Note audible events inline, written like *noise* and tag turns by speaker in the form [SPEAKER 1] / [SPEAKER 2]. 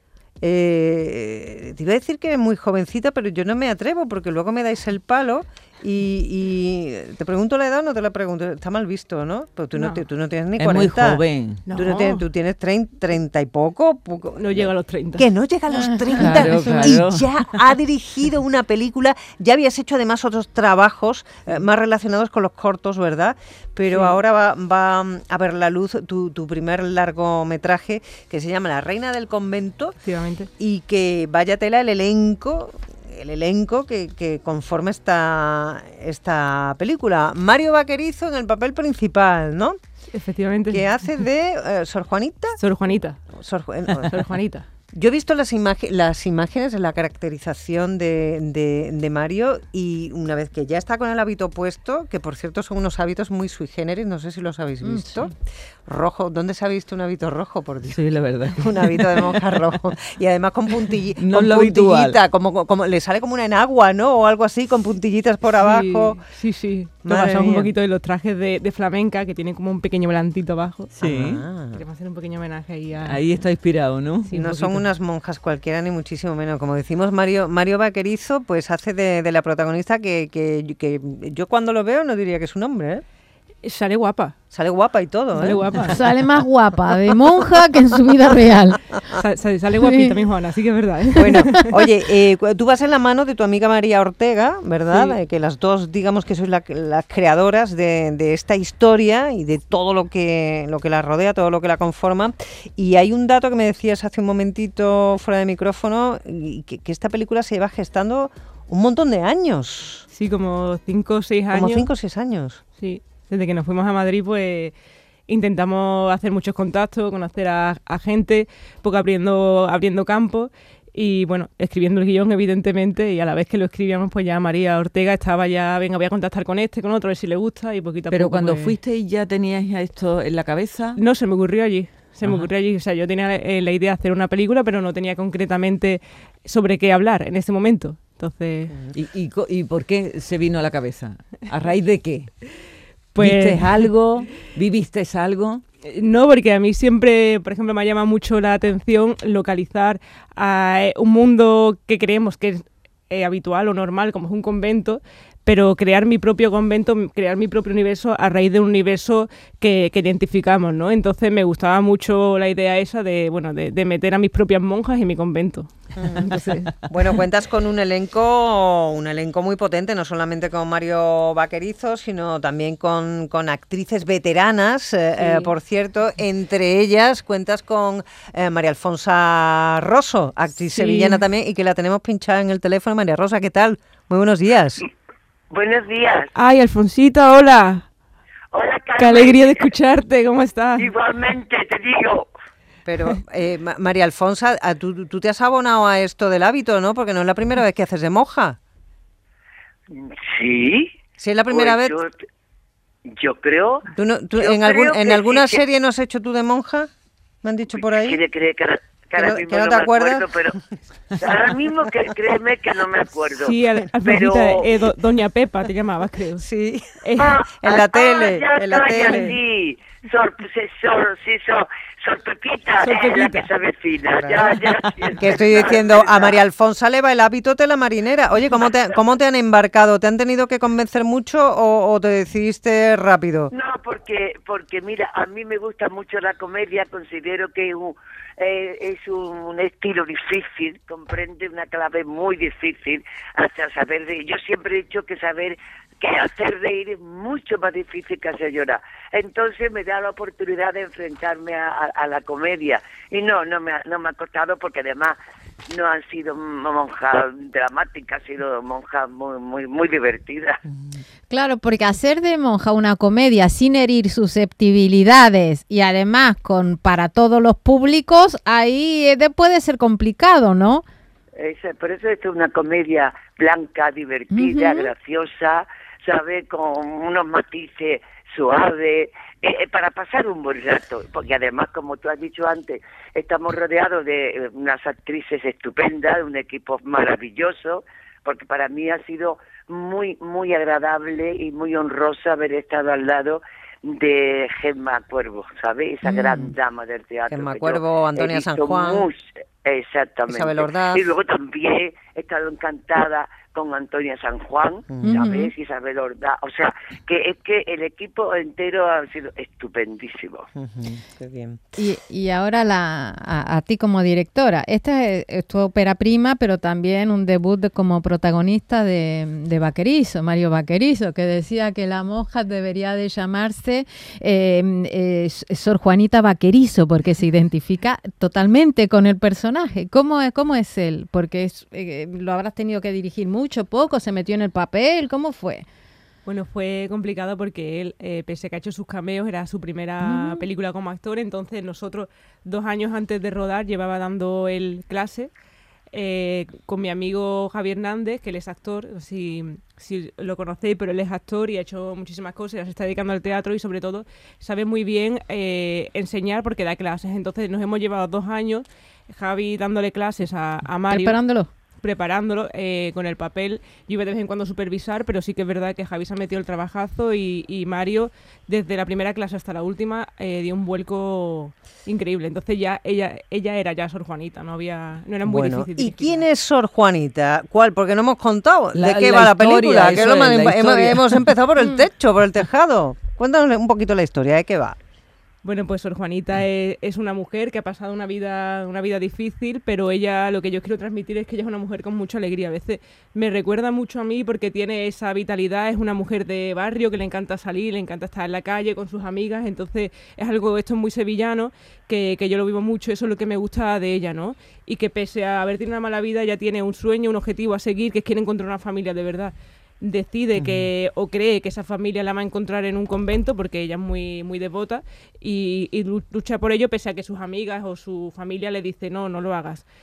[SPEAKER 1] Eh, te iba a decir que es muy jovencita, pero yo no me atrevo porque luego me dais el palo y, te pregunto la edad o no te la pregunto. Está mal visto, ¿no? Pero tú no, tú no tienes ni
[SPEAKER 2] es
[SPEAKER 1] 40.
[SPEAKER 2] muy joven.
[SPEAKER 1] Tú, no tienes, tú tienes 30, y poco,
[SPEAKER 3] No llega a los 30.
[SPEAKER 1] Que no llega a los 30 y ya ha dirigido una película. Ya habías hecho además otros trabajos eh, más relacionados con los cortos, ¿verdad? Pero ahora va, va, a ver la luz tu, tu primer largometraje que se llama La Reina del Convento. Y que vaya tela el elenco el elenco que, conforma esta, esta película. Mario Vaquerizo en el papel principal, ¿no?
[SPEAKER 3] Efectivamente.
[SPEAKER 1] Que hace de eh, Sor Juanita.
[SPEAKER 3] Sor Juanita. Sor, *laughs* Sor Juanita.
[SPEAKER 1] Yo he visto las, las imágenes, la caracterización de, de, Mario y una vez que ya está con el hábito puesto, que por cierto son unos hábitos muy sui generis, no sé si los habéis mm, visto, rojo, ¿dónde se ha visto un hábito rojo, por Dios?
[SPEAKER 2] Sí, la verdad. *laughs*
[SPEAKER 1] un hábito de monja *laughs* rojo y además con, puntillita, no con puntillita, como, como, le sale como una enagua, ¿no? O algo así, con puntillitas por abajo.
[SPEAKER 3] Sí, sí. Tomamos un poquito de los trajes de, flamenca que tienen como un pequeño volantito abajo.
[SPEAKER 2] Sí.
[SPEAKER 3] Queremos hacer un pequeño homenaje ahí a...
[SPEAKER 2] Ahí está inspirado, ¿no?
[SPEAKER 1] Sí, no son unas monjas cualquiera ni muchísimo menos. Como decimos, Mario Mario Vaquerizo pues hace de, la protagonista que, que, que, yo cuando lo veo no diría que es un hombre, ¿eh?
[SPEAKER 3] Sale guapa.
[SPEAKER 1] Sale guapa y todo,
[SPEAKER 3] Sale
[SPEAKER 1] ¿eh?
[SPEAKER 3] guapa. *laughs*
[SPEAKER 4] Sale más guapa de monja que en su vida real.
[SPEAKER 3] Sale, guapita mi Juana, así que es verdad. ¿eh?
[SPEAKER 1] Bueno, *laughs* oye, eh, tú vas en la mano de tu amiga María Ortega, ¿verdad? Eh, que las dos, digamos que sois las creadoras de, esta historia y de todo lo que, lo que la rodea, todo lo que la conforma. Y hay un dato que me decías hace un momentito fuera de micrófono, que, que esta película se lleva gestando un montón de años.
[SPEAKER 3] Sí, como cinco o seis años.
[SPEAKER 1] Como cinco o seis años.
[SPEAKER 3] Sí desde que nos fuimos a Madrid, pues intentamos hacer muchos contactos, conocer a, gente, poco abriendo, abriendo campo y bueno, escribiendo el guion evidentemente y a la vez que lo escribíamos pues ya María Ortega estaba ya, venga, voy a contactar con este, con otro, a ver si le gusta y poquito a
[SPEAKER 2] Pero
[SPEAKER 3] poco,
[SPEAKER 2] cuando
[SPEAKER 3] pues
[SPEAKER 2] fuiste ya tenías esto en la cabeza.
[SPEAKER 3] No, se me ocurrió allí. Se me ocurrió allí, o sea, yo tenía eh, la idea de hacer una película, pero no tenía concretamente sobre qué hablar en ese momento. Entonces...
[SPEAKER 2] ¿Y, y, y por qué se vino a la cabeza? ¿A raíz de qué? *laughs* Pues, ¿Viste algo? *laughs* ¿Viviste algo?
[SPEAKER 3] Eh, no, porque a mí siempre, por ejemplo, me llama mucho la atención localizar a eh, un mundo que creemos que es eh, habitual o normal, como es un convento, pero crear mi propio convento, crear mi propio universo a raíz de un universo que, identificamos, ¿no? Entonces me gustaba mucho la idea esa de, bueno, de, meter a mis propias monjas en mi convento.
[SPEAKER 1] bueno, cuentas con un elenco, un elenco muy potente, no solamente con Mario Vaquerizo, sino también con, actrices veteranas, eh, eh, por cierto, entre ellas cuentas con eh, María Alfonsa Rosso, actriz sevillana también, y que la tenemos pinchada en el teléfono. María Rosa, ¿qué tal? Muy buenos días.
[SPEAKER 5] Buenos días.
[SPEAKER 3] Ay, Alfonsita, hola.
[SPEAKER 5] Hola, Carmen.
[SPEAKER 3] Qué alegría de escucharte, ¿cómo estás?
[SPEAKER 5] Igualmente, te digo.
[SPEAKER 1] Pero, eh, María Alfonsa, ¿tú, tú te has abonado a esto del hábito, ¿no? Porque no es la primera vez que haces de monja.
[SPEAKER 5] Sí.
[SPEAKER 1] ¿Sí es la primera
[SPEAKER 5] pues
[SPEAKER 1] vez?
[SPEAKER 5] Yo, creo...
[SPEAKER 1] ¿Tú en, algún, ¿En alguna serie no has hecho tú de monja? Me han dicho por ahí.
[SPEAKER 5] ¿Quiere creer que
[SPEAKER 1] que no, te acuerdas?
[SPEAKER 5] pero *laughs* ahora mismo que créeme que no me acuerdo.
[SPEAKER 3] Sí, al, pero... Eh, Doña Pepa te llamabas, creo.
[SPEAKER 1] Sí, ah, en la tele,
[SPEAKER 5] ah,
[SPEAKER 1] en la tele.
[SPEAKER 5] Sí, sor, sor, sor, sor Pepita, sor Pepita. la que se avecina. Ya, ya, *laughs*
[SPEAKER 1] que estoy diciendo, a María Alfonso le va el hábito de la marinera. Oye, ¿cómo te, ¿cómo te han embarcado? ¿Te han tenido que convencer mucho o, o te decidiste rápido?
[SPEAKER 5] No, porque, porque mira, a mí me gusta mucho la comedia, considero que un eh, es un, estilo difícil, comprende una clave muy difícil hasta saber de... Yo siempre he dicho que saber que hacer reír es mucho más difícil que hacer llorar. Entonces me da la oportunidad de enfrentarme a, la comedia. Y no, no me, ha, no me ha costado porque además no han sido monjas dramáticas, han sido monjas muy, muy, muy divertidas.
[SPEAKER 4] Claro, porque hacer de monja una comedia sin herir susceptibilidades y además con para todos los públicos, ahí eh, puede ser complicado, ¿no?
[SPEAKER 5] por eso es una comedia blanca, divertida, graciosa, sabe, con unos matices suaves, eh, eh, para pasar un buen rato, porque además, como tú has dicho antes, estamos rodeados de eh, unas actrices estupendas, un equipo maravilloso, porque para mí ha sido muy, muy agradable y muy honrosa haber estado al lado de Gemma Cuervo, ¿sabes? Esa mm. gran dama del teatro.
[SPEAKER 1] Gemma Cuervo, Antonia San Juan.
[SPEAKER 5] Exactamente.
[SPEAKER 1] Isabel
[SPEAKER 5] Y luego también he estado encantada con Antonia San Juan, ¿sabes? Isabel Ordaz. O sea, que es que el equipo entero ha sido estupendísimo.
[SPEAKER 1] Qué bien.
[SPEAKER 4] Y, y ahora la, a, ti como directora. Esta es, tu ópera prima, pero también un debut como protagonista de, de Vaquerizo, Mario Vaquerizo, que decía que la monja debería de llamarse eh, Sor Juanita Vaquerizo, porque se identifica totalmente con el personaje. ¿Cómo, cómo es él? Porque es, eh, lo habrás tenido que dirigir mucho poco? ¿Se metió en el papel? ¿Cómo fue?
[SPEAKER 3] Bueno, fue complicado porque él, eh, pese a que ha hecho sus cameos, era su primera película como actor, entonces nosotros dos años antes de rodar llevaba dando el clase eh, con mi amigo Javier Hernández, que él es actor, si, si lo conocéis, pero él es actor y ha hecho muchísimas cosas, se está dedicando al teatro y sobre todo sabe muy bien eh, enseñar porque da clases. Entonces nos hemos llevado dos años, Javi dándole clases a, a Mario.
[SPEAKER 4] Preparándolo
[SPEAKER 3] preparándolo eh, con el papel. Yo iba de vez en cuando a supervisar, pero sí que es verdad que Javi se ha metido el trabajazo y, Mario, desde la primera clase hasta la última, eh, dio un vuelco increíble. Entonces ya ella ella era ya Sor Juanita, no había no era muy
[SPEAKER 1] bueno,
[SPEAKER 3] difícil.
[SPEAKER 1] ¿Y quién es Sor Juanita? ¿Cuál? Porque no hemos contado de qué va la película. Que hemos, hemos empezado por el *laughs* techo, por el tejado. Cuéntanos un poquito la historia, ¿de qué va?
[SPEAKER 3] Bueno, pues Sor Juanita es, una mujer que ha pasado una vida, una vida difícil, pero ella lo que yo quiero transmitir es que ella es una mujer con mucha alegría. A veces me recuerda mucho a mí porque tiene esa vitalidad, es una mujer de barrio que le encanta salir, le encanta estar en la calle con sus amigas, entonces es algo, esto es muy sevillano, que, que yo lo vivo mucho, eso es lo que me gusta de ella, ¿no? Y que pese a haber tenido una mala vida, ella tiene un sueño, un objetivo a seguir, que es quiere encontrar una familia de verdad decide que o cree que esa familia la va a encontrar en un convento porque ella es muy muy devota y, lucha por ello pese a que sus amigas o su familia le dice no no lo hagas